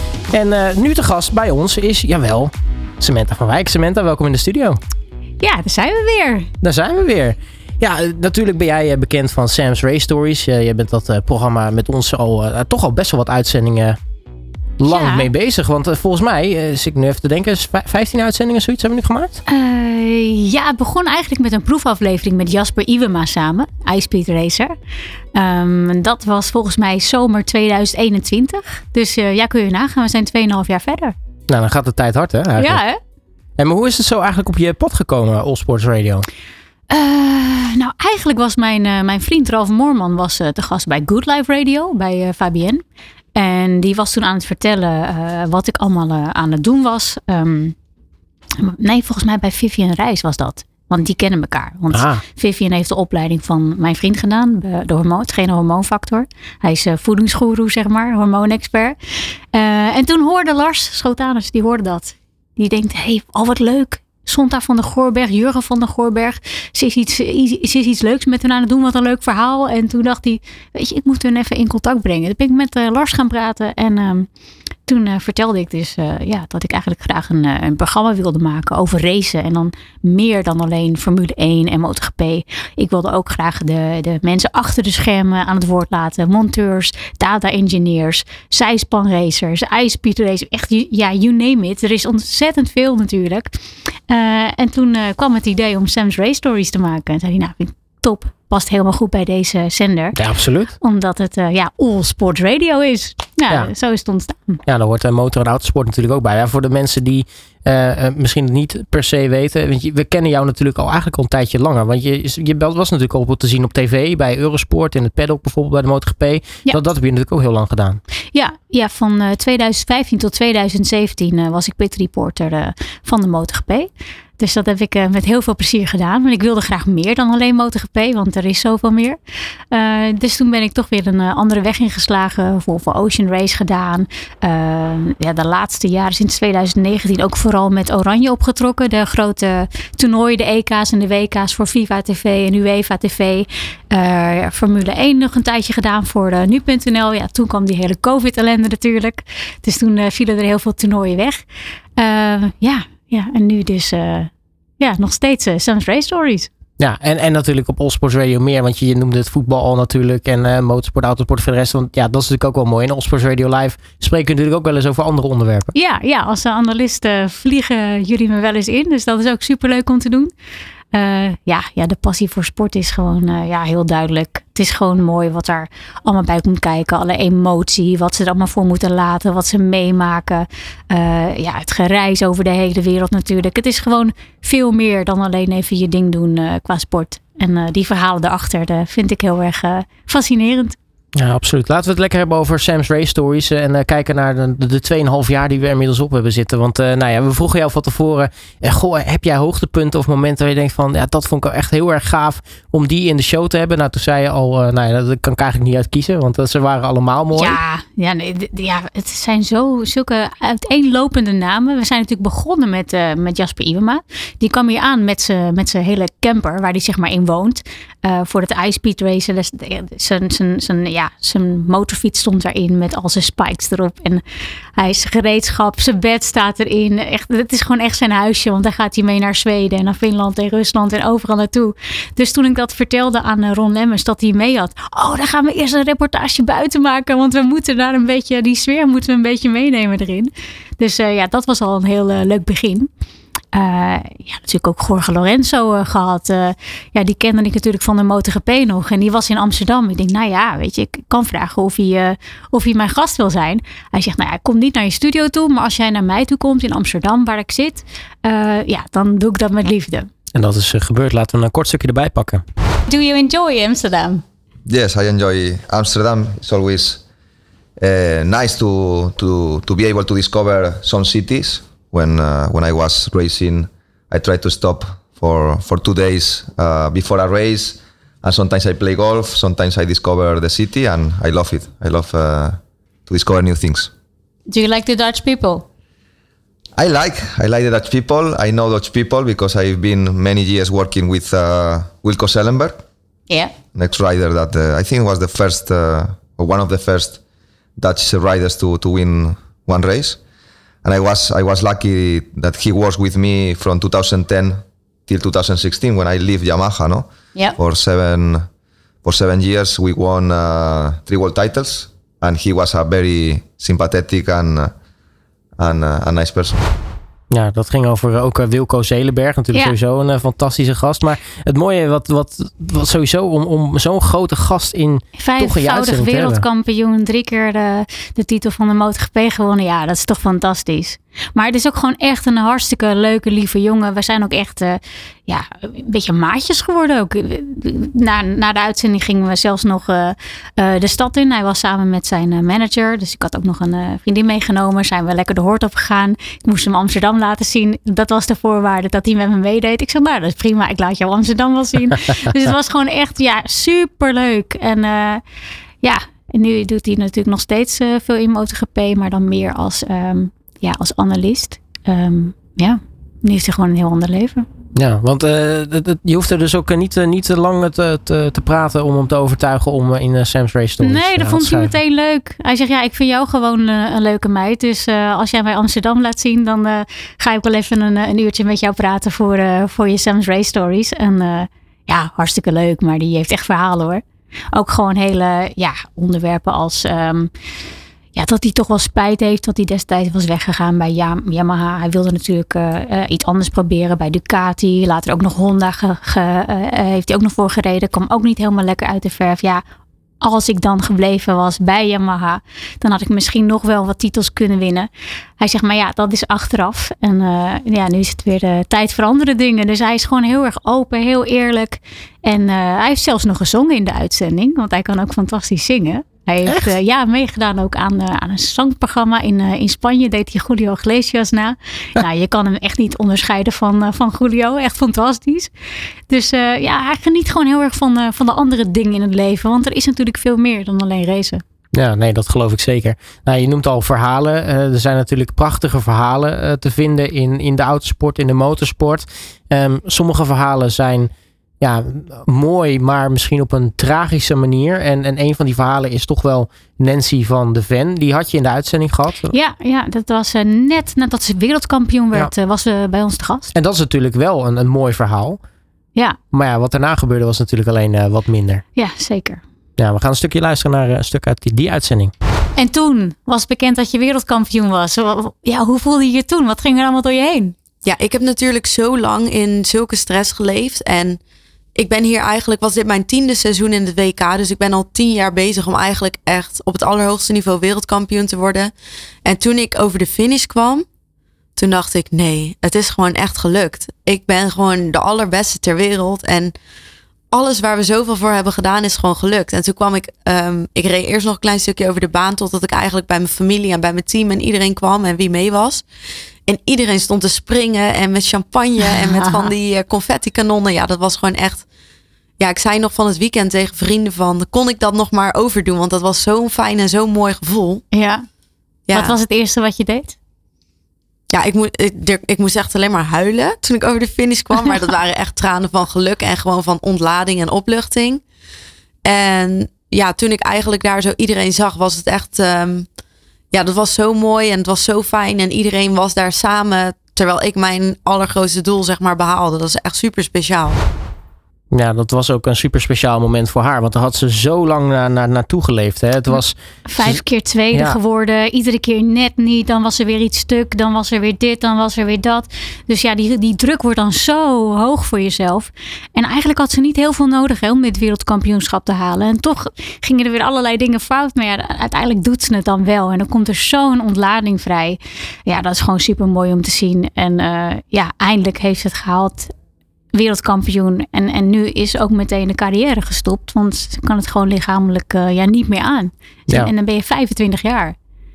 En eh, nu te gast bij ons is, jawel, Samantha van Wijk. Samantha, welkom in de studio. Ja, daar zijn we weer. Daar zijn we weer. Ja, eh, natuurlijk ben jij bekend van Sam's Race Stories. Jij bent dat programma met ons al toch al best wel wat uitzendingen lang Ja. mee bezig. Want eh, volgens mij, zit ik nu even te denken, is vij- 15 uitzendingen zoiets hebben we nu gemaakt? Eh, ja, het begon eigenlijk met een proefaflevering met Jasper Iwema samen, iSpeed Racer. Ehm, dat was volgens mij zomer 2021. Dus ja, kun je nagaan, we zijn 2,5 jaar verder. Nou, dan gaat de tijd hard, hè? eigenlijk. Ja, hè? En maar hoe is het zo eigenlijk op je pad gekomen, All Sports Radio? Nou, eigenlijk was mijn, mijn vriend Ralf Moorman was, te gast bij Good Life Radio, bij Fabienne. En die was toen aan het vertellen eh, wat ik allemaal eh, aan het doen was. Ehm, nee, volgens mij bij Vivian Reis was dat. Want die kennen elkaar. Want Ah, Vivian heeft de opleiding van mijn vriend gedaan. de- hormoon, geen hormoonfactor. Hij is eh, voedingsgoeroe, zeg maar. Hormoonexpert. En toen hoorde Lars Schotanus, die hoorde dat. Die denkt, hé, hey, al wat leuk. Sonta van de Goorberg, Jurgen van de Goorberg. Ze is, iets, ze is iets leuks met hen aan het doen. Wat een leuk verhaal. En toen dacht hij, weet je, ik moet hun even in contact brengen. Toen ben ik met eh, Lars gaan praten. En ehm, toen eh, vertelde ik dus eh, ja, dat ik eigenlijk graag een, eh, een programma wilde maken over racen. En dan meer dan alleen Formule 1 en MotoGP. Ik wilde ook graag de, de mensen achter de schermen aan het woord laten. Monteurs, data engineers, zijspanracers, ijspietracers. Echt, ja, you name it. Er is ontzettend veel natuurlijk. En toen kwam het idee om Sam's Race Stories te maken. En zei hij, nou, vind top. Past helemaal goed bij deze zender. ja, absoluut. Omdat het eh, ja, all sports radio is. Ja, Ja. zo is het ontstaan. Ja, daar hoort uh, motor- en autosport natuurlijk ook bij. Ja, voor de mensen die eh, eh, misschien niet per se weten. Want je, we kennen jou natuurlijk al eigenlijk al een tijdje langer. Want je, je belt was natuurlijk al te zien op tv. Bij Eurosport in het paddock bijvoorbeeld bij de MotoGP. Ja. Dat, dat heb je natuurlijk ook heel lang gedaan. Ja, ja van eh, 2015 tot 2017 eh, was ik pit reporter eh, van de MotoGP. Dus dat heb ik eh, met heel veel plezier gedaan. Want ik wilde graag meer dan alleen MotoGP, want er is zoveel meer. Eh, dus toen ben ik toch weer een eh, andere weg ingeslagen. Voor Ocean Race gedaan. Ja, de laatste jaren, sinds 2019, ook vooral met Oranje opgetrokken. De grote toernooien, de EK's en de WK's voor Viva TV en UEFA TV. Formule 1 nog een tijdje gedaan voor nu.nl. Ja, toen kwam die hele COVID-ellende natuurlijk. Dus toen vielen er heel veel toernooien weg. Ja, ja, en nu dus eh, ja, nog steeds Sam's Race Stories. Ja, en, en natuurlijk op All Sports Radio meer. Want je, je noemde het voetbal al natuurlijk. En eh, motorsport, autosport voor de rest. Want ja, dat is natuurlijk ook wel mooi. En All Sports Radio Live spreken we natuurlijk ook wel eens over andere onderwerpen. Ja, ja als analist eh, vliegen jullie me wel eens in. Dus dat is ook superleuk om te doen. Eh, ja, ja, de passie voor sport is gewoon eh, ja, heel duidelijk. Het is gewoon mooi wat er allemaal bij komt kijken. Alle emotie, wat ze er allemaal voor moeten laten, wat ze meemaken. Eh, ja, het gereis over de hele wereld natuurlijk. Het is gewoon veel meer dan alleen even je ding doen qua sport. En die verhalen erachter vind ik heel erg fascinerend. Ja, absoluut. Laten we het lekker hebben over Sam's Race Stories. eh, En eh, kijken naar de, de, de 2,5 jaar die we inmiddels op hebben zitten. Want eh, nou ja, we vroegen jou van tevoren. eh, goh, heb jij hoogtepunten of momenten waar je denkt van... Ja, dat vond ik echt heel erg gaaf om die in de show te hebben. Nou, toen zei je al... nou ja, dat kan ik eigenlijk niet uitkiezen. Want ze waren allemaal mooi. Ja, ja, nee, ja, het zijn zo zulke uiteenlopende namen. We zijn natuurlijk begonnen met, met Jasper Iwema. Die kwam hier aan met zijn met hele camper waar hij zeg maar in woont. voor het iSpeed racen. Dus, eh, zijn, zijn, zijn, ja, zijn motorfiets stond daarin met al zijn spikes erop. En hij is gereedschap, zijn bed staat erin. Echt, het is gewoon echt zijn huisje. Want daar gaat hij mee naar Zweden en naar Finland en Rusland en overal naartoe. Dus toen ik dat vertelde aan eh, Ron Lemmers dat hij mee had. Oh, dan gaan we eerst een reportage buiten maken. Want we moeten daar een beetje, die sfeer moeten we een beetje meenemen erin. Dus eh, ja, dat was al een heel eh, leuk begin. Ja, natuurlijk ook Jorge Lorenzo gehad. ja, die kende ik natuurlijk van de MotoGP nog. En die was in Amsterdam. Ik denk, nou ja, weet je, ik kan vragen of hij, of hij mijn gast wil zijn. Hij zegt, nou ja, kom niet naar je studio toe. Maar als jij naar mij toe komt in Amsterdam, waar ik zit. ja, dan doe ik dat met liefde. En dat is gebeurd. Laten we een kort stukje erbij pakken. Do you enjoy Amsterdam? Yes, I enjoy Amsterdam. It's always uh, nice to, to, to be able to discover some cities. When, uh, when I was racing, I tried to stop for, for two days uh, before a race. And sometimes I play golf, sometimes I discover the city, and I love it. I love uh, to discover new things. Do you like the Dutch people? I like I like the Dutch people. I know Dutch people because I've been many years working with uh, Wilco Sellenberg. Yeah. Next rider that uh, I think was the first uh, or one of the first Dutch riders to to win one race. And I was I was lucky that he was with me from 2010 till 2016 when I left Yamaha. No. Yeah. For seven for seven years we won uh, three world titles, and he was a very sympathetic and and, uh, a nice person. Ja, dat ging over ook uh, Wilco Zelenberg. Natuurlijk sowieso een uh, fantastische gast. Maar het mooie, wat, wat, wat sowieso om, om zo'n grote gast in Vijfvoudig wereldkampioen, drie keer de, de titel van de MotoGP gewonnen. Ja, dat is toch fantastisch. Maar het is ook gewoon echt een hartstikke leuke, lieve jongen. We zijn ook echt uh, ja, een beetje maatjes geworden ook. Na, na de uitzending gingen we zelfs nog uh, uh, de stad in. Hij was samen met zijn manager. Dus ik had ook nog een vriendin meegenomen. Zijn we lekker de hoort op gegaan. Ik moest hem Amsterdam laten zien. Dat was de voorwaarde dat hij met me meedeed. Ik zei, nou dat is prima. Ik laat jou Amsterdam wel zien. dus het was gewoon echt ja, super leuk. En ja, en nu doet hij natuurlijk nog steeds veel in MotoGP. Maar dan meer als... Um, ja, als analist, um, ja, nu is hij gewoon een heel ander leven. Ja, want uh, je hoeft er dus ook niet, uh, niet te lang te, te, te, praten om hem te overtuigen om in uh, Sam's Race Stories Nee, dat vond hij meteen leuk. Hij zegt, ja, ik vind jou gewoon een leuke meid. Dus als jij mij Amsterdam laat zien, dan ga ik wel even een, een uurtje met jou praten voor, voor je Sam's Race Stories. En ja, hartstikke leuk, maar die heeft echt verhalen hoor. Ook gewoon hele ja, onderwerpen als... Um, ja, dat hij toch wel spijt heeft dat hij destijds was weggegaan bij Yamaha. Hij wilde natuurlijk uh, uh, iets anders proberen bij Ducati. Later ook nog Honda ge, uh, heeft hij ook nog voor gereden. Kwam ook niet helemaal lekker uit de verf. Ja, als ik dan gebleven was bij Yamaha, dan had ik misschien nog wel wat titels kunnen winnen. Hij zegt, maar ja, dat is achteraf. En ja, nu is het weer de tijd voor andere dingen. Dus hij is gewoon heel erg open, heel eerlijk. En hij heeft zelfs nog gezongen in de uitzending, want hij kan ook fantastisch zingen. Hij heeft uh, ja, meegedaan ook aan, uh, aan een zangprogramma in, uh, in Spanje. Deed hij Julio Iglesias na. nou, je kan hem echt niet onderscheiden van, van Julio. Echt fantastisch. Dus ja, hij geniet gewoon heel erg van, van de andere dingen in het leven. Want er is natuurlijk veel meer dan alleen racen. Ja, nee, dat geloof ik zeker. Nou, je noemt al verhalen. er zijn natuurlijk prachtige verhalen te vinden in, in de autosport, in de motorsport. Um, sommige verhalen zijn ja, mooi, maar misschien op een tragische manier. En, en een van die verhalen is toch wel Nancy van de Ven. Die had je in de uitzending gehad. Ja, ja dat was uh, net nadat ze wereldkampioen werd, uh, was ze bij ons te gast. En dat is natuurlijk wel een, een mooi verhaal. Ja. Maar ja, wat daarna gebeurde was natuurlijk alleen uh, wat minder. Ja, zeker. Ja, we gaan een stukje luisteren naar een stuk uit die, die uitzending. En toen was bekend dat je wereldkampioen was. Ja, hoe voelde je je toen? Wat ging er allemaal door je heen? Ja, ik heb natuurlijk zo lang in zulke stress geleefd. En ik ben hier eigenlijk, was dit mijn tiende seizoen in het WK. Dus ik ben al tien jaar bezig om eigenlijk echt op het allerhoogste niveau wereldkampioen te worden. En toen ik over de finish kwam, toen dacht ik, nee, het is gewoon echt gelukt. Ik ben gewoon de allerbeste ter wereld. En alles waar we zoveel voor hebben gedaan is gewoon gelukt. En toen kwam ik, um, ik reed eerst nog een klein stukje over de baan. Totdat ik eigenlijk bij mijn familie en bij mijn team en iedereen kwam en wie mee was. En iedereen stond te springen en met champagne en met van die eh, confetti kanonnen. Ja, dat was gewoon echt. Ja, ik zei nog van het weekend tegen vrienden van, kon ik dat nog maar overdoen? Want dat was zo'n fijn en zo'n mooi gevoel. Ja. ja. Wat was het eerste wat je deed? Ja, ik, moet, ik, ik moest echt alleen maar huilen toen ik over de finish kwam. Maar dat waren echt tranen van geluk en gewoon van ontlading en opluchting. En ja, toen ik eigenlijk daar zo iedereen zag, was het echt. Um, ja, dat was zo mooi en het was zo fijn. En iedereen was daar samen terwijl ik mijn allergrootste doel zeg maar behaalde. Dat is echt super speciaal. Ja, dat was ook een super speciaal moment voor haar. Want daar had ze zo lang na, na, naartoe geleefd. Hè. Het was, Vijf keer tweede Ja. geworden. Iedere keer net niet. Dan was er weer iets stuk. Dan was er weer dit. Dan was er weer dat. Dus ja, die, die druk wordt dan zo hoog voor jezelf. En eigenlijk had ze niet heel veel nodig hè, om dit wereldkampioenschap te halen. En toch gingen er weer allerlei dingen fout. Maar ja, uiteindelijk doet ze het dan wel. En dan komt er zo'n ontlading vrij. Ja, dat is gewoon super mooi om te zien. En eh, ja, eindelijk heeft ze het gehaald. Wereldkampioen. En, en nu is ook meteen de carrière gestopt. Want ze kan het gewoon lichamelijk eh, ja, niet meer aan. Ja. En dan ben je 25 jaar.